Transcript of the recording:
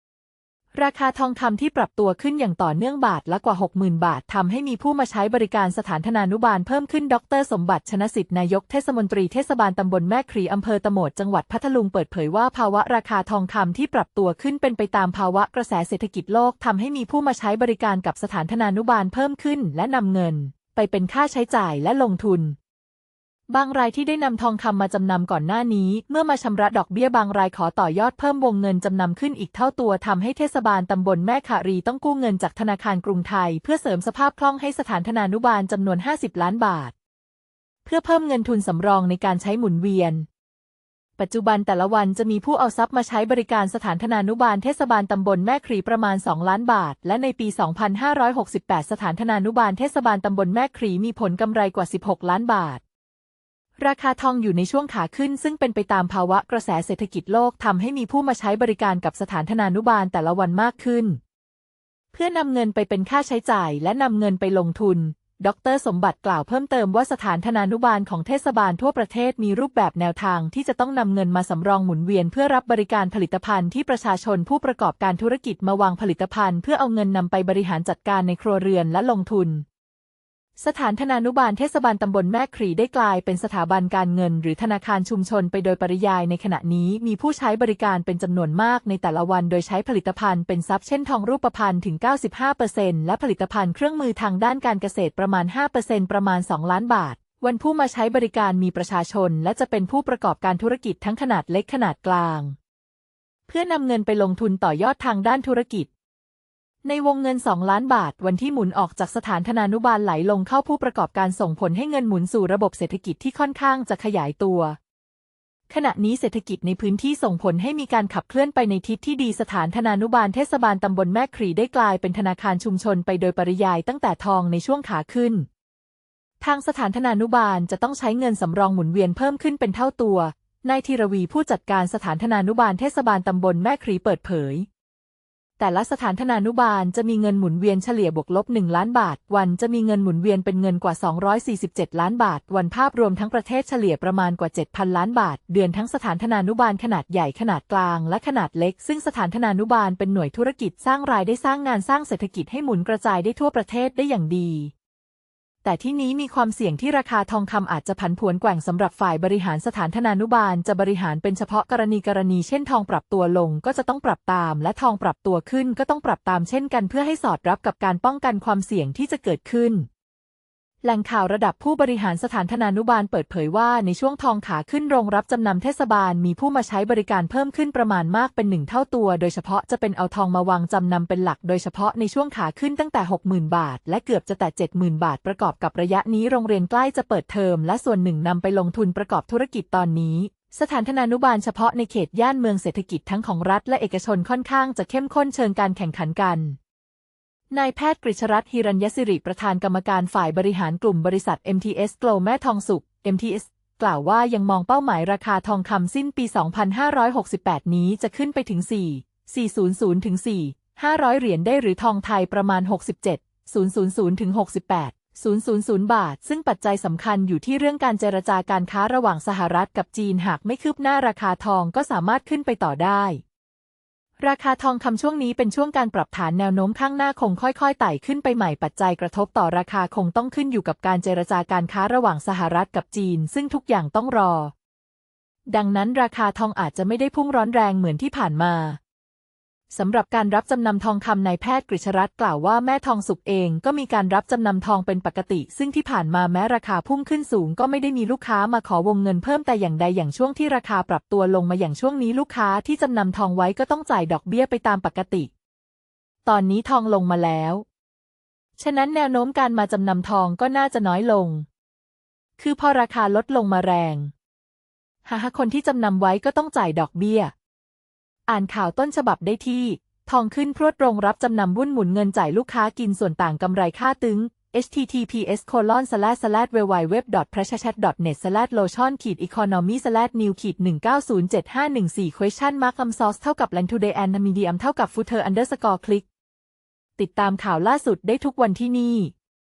ราคาทองคำที่ปรับตัวขึ้นอย่างต่อเนื่องบาทละกว่า 60,000 บาททำให้มีผู้มาใช้บริการสถานธนานุบาลเพิ่มขึ้น ดร สมบัติชนสิทธิ์นายกเทศมนตรีเทศบาลตำบลแม่ครีอำเภอตะโหมดจังหวัดพัทลุงเปิดเผยว่าภาวะราคาทองคำที่ปรับตัวขึ้นเป็นไปตามภาวะกระแสเศรษฐกิจโลกทำให้มีผู้มาใช้บริการกับสถานธนานุบาลเพิ่มขึ้น และนำเงิน ไปเป็นค่าใช้จ่ายและลงทุน บางรายที่ได้นำทองคำมาจำนำก่อนหน้านี้ เมื่อมาชำระดอกเบี้ยบางรายขอต่อยอดเพิ่มวงเงินจำนำขึ้นอีกเท่าตัวทำให้เทศบาลตำบลแม่ขารีต้องกู้เงินจากธนาคารกรุงไทย เพื่อเสริมสภาพคล่องให้สถานธนานุบาลจำนวน 50 ล้านบาท เพื่อเพิ่มเงินทุนสำรองในการใช้หมุนเวียน ปัจจุบันแต่ละวันจะมีผู้เอาทรัพย์มาใช้บริการสถานธนานุบาลเทศบาลตำบลแม่ครีประมาณ 2 ล้านบาท และในปี 2568 สถานธนานุบาลเทศบาลตำบลแม่ครีมีผลกำไรกว่า 16 ล้านบาท ราคาทองอยู่ในช่วงขาขึ้น ซึ่งเป็นไปตามภาวะกระแสเศรษฐกิจโลกทำให้มีผู้มาใช้บริการกับสถานธนานุบาลแต่ละวันมากขึ้น เพื่อนำเงินไปเป็นค่าใช้จ่ายและนำเงินไปลงทุน ดรสมบัติกล่าวเพิ่มเติมว่าสถานธนานุบาลของเทศบาลทั่วประเทศมีรูปแบบแนวทางที่จะต้องนำเงินมาสำรองหมุนเวียนเพื่อรับบริการผลิตภัณฑ์ที่ประชาชนผู้ประกอบการธุรกิจมาวางผลิตภัณฑ์ เพื่อเอาเงินนำไปบริหารจัดการในครัวเรือนและลงทุน สถานธนานุบาลเทศบาลตำบลแม่ครีได้กลายเป็นสถาบันการเงิน หรือธนาคารชุมชนไปโดยปริยายในขณะนี้มีผู้ใช้บริการเป็นจำนวนมากในแต่ละวันโดยใช้ผลิตภัณฑ์เป็นทรัพย์เช่นทองรูปพรรณถึง 95%และผลิตภัณฑ์เครื่องมือทางด้านการเกษตรประมาณ 5%ประมาณ 2 ล้านบาท วันผู้มาใช้บริการมีประชาชน และจะเป็นผู้ประกอบการธุรกิจทั้งขนาดเล็กขนาดกลาง เพื่อนำเงินไปลงทุนต่อยอดทางด้านธุรกิจ ในวงเงิน 2 ล้านบาท วันที่หมุนออกจากสถานธนานุบาลไหลลงเข้าผู้ประกอบการส่งผลให้เงินหมุนสู่ระบบเศรษฐกิจที่ค่อนข้างจะขยายตัว ขณะนี้เศรษฐกิจในพื้นที่ส่งผลให้มีการขับเคลื่อนไปในทิศที่ดีสถานธนานุบาลเทศบาลตำบลแม่ครีได้กลายเป็นธนาคารชุมชนไปโดยปริยายตั้งแต่ทองในช่วงขาขึ้น ทางสถานธนานุบาลจะต้องใช้เงินสำรองหมุนเวียนเพิ่มขึ้นเป็นเท่าตัวนายธีรวีผู้จัดการสถานธนานุบาลเทศบาลตำบลแม่ครีเปิดเผย แต่ละสถานธนานุบาลจะมีเงินหมุนเวียนเฉลี่ยบวกลบ 1 ล้านบาท วันจะมีเงินหมุนเวียนเป็นเงินกว่า 247 ล้านบาท วันภาพรวมทั้งประเทศเฉลี่ยประมาณกว่า 7,000 ล้านบาท เดือนทั้งสถานธนานุบาลขนาดใหญ่ขนาดกลางและขนาดเล็ก ซึ่งสถานธนานุบาลเป็นหน่วยธุรกิจสร้างรายได้สร้างงานสร้างเศรษฐกิจให้หมุนกระจายได้ทั่วประเทศได้อย่างดี แต่ที่นี้มีความเสี่ยงที่ราคาทองคำอาจจะผันผวนแกว่งสำหรับฝ่ายบริหารสถานธนานุบาลจะบริหารเป็นเฉพาะกรณีกรณีเช่นทองปรับตัวลงก็จะต้องปรับตาม และทองปรับตัวขึ้นก็ต้องปรับตามเช่นกันเพื่อให้สอดรับกับการป้องกันความเสี่ยงที่จะเกิดขึ้น แหล่งข่าวระดับผู้บริหารสถานธนานุบาลเปิดเผยว่าในช่วงทองขาขึ้นโรงรับจำนำเทศบาลมีผู้มาใช้บริการเพิ่มขึ้นประมาณมากเป็นหนึ่งเท่าตัว โดยเฉพาะจะเป็นเอาทองมาวางจำนำเป็นหลัก โดยเฉพาะในช่วงขาขึ้นตั้งแต่ 60,000 บาท และเกือบจะแต่ 70,000 บาทประกอบกับระยะนี้โรงเรียนใกล้จะเปิดเทอมและส่วนหนึ่งนำไปลงทุนประกอบธุรกิจตอนนี้สถานธนานุบาลเฉพาะในเขตย่านเมืองเศรษฐกิจทั้งของรัฐและเอกชนค่อนข้างจะเข้มข้นเชิงการแข่งขันกัน นายแพทย์กฤษรัตน์ฮิรัญยศิริประธานกรรมการฝ่ายบริหารกลุ่มบริษัท MTS g l o แม่ทองสุข MTS กล่าวว่ายังมองเป้าหมายราคาทองคำสิ้นปี 2568 นี้จะขึ้นไปถึง 4 400 ถึง 4 500 เหรียญได้หรือทองไทยประมาณ 67 000 ถึง 68 000 บาท ซึ่งปัจจัยสำคัญอยู่ที่เรื่องการเจรจาการค้าระหว่างสหรัฐกับจีนหากไม่คืบหน้าราคาทองก็สามารถขึ้นไปต่อได้ ราคาทองคำช่วงนี้เป็นช่วงการปรับฐานแนวโน้มข้างหน้าคงค่อยๆไต่ขึ้นไปใหม่ปัจจัยกระทบต่อราคาคงต้องขึ้นอยู่กับการเจรจาการค้าระหว่างสหรัฐกับจีน ซึ่งทุกอย่างต้องรอ ดังนั้นราคาทองอาจจะไม่ได้พุ่งร้อนแรงเหมือนที่ผ่านมา สำหรับการรับจำนำทองคำนายแพทย์กฤษรัตน์กล่าวว่าแม่ทองสุกเองก็มีการรับจำนำทองเป็นปกติ ซึ่งที่ผ่านมาแม้ราคาพุ่งขึ้นสูงก็ไม่ได้มีลูกค้ามาขอวงเงินเพิ่มแต่อย่างใดอย่างช่วงที่ราคาปรับตัวลงมาอย่างช่วงนี้ลูกค้าที่จำนำทองไว้ก็ต้องจ่ายดอกเบี้ยไปตามปกติ ตอนนี้ทองลงมาแล้ว ฉะนั้นแนวโน้มการมาจำนำทองก็น่าจะน้อยลง คือพอราคาลดลงมาแรง หากคนที่จำนำไว้ก็ต้องจ่ายดอกเบี้ย อ่านข่าวต้นฉบับได้ที่ ทองขึ้นพรวดรงรับจำนำวุ่นหมุนเงินจ่ายลูกค้ากินส่วนต่างกำไรค่าตึง https colon slash slash www pressure net slash lotion ขีด economy slash new ขีด1907514 question mark um source เท่ากับ land today and medium เท่ากับ footer underscore click ติดตามข่าวล่าสุดได้ทุกวันที่นี่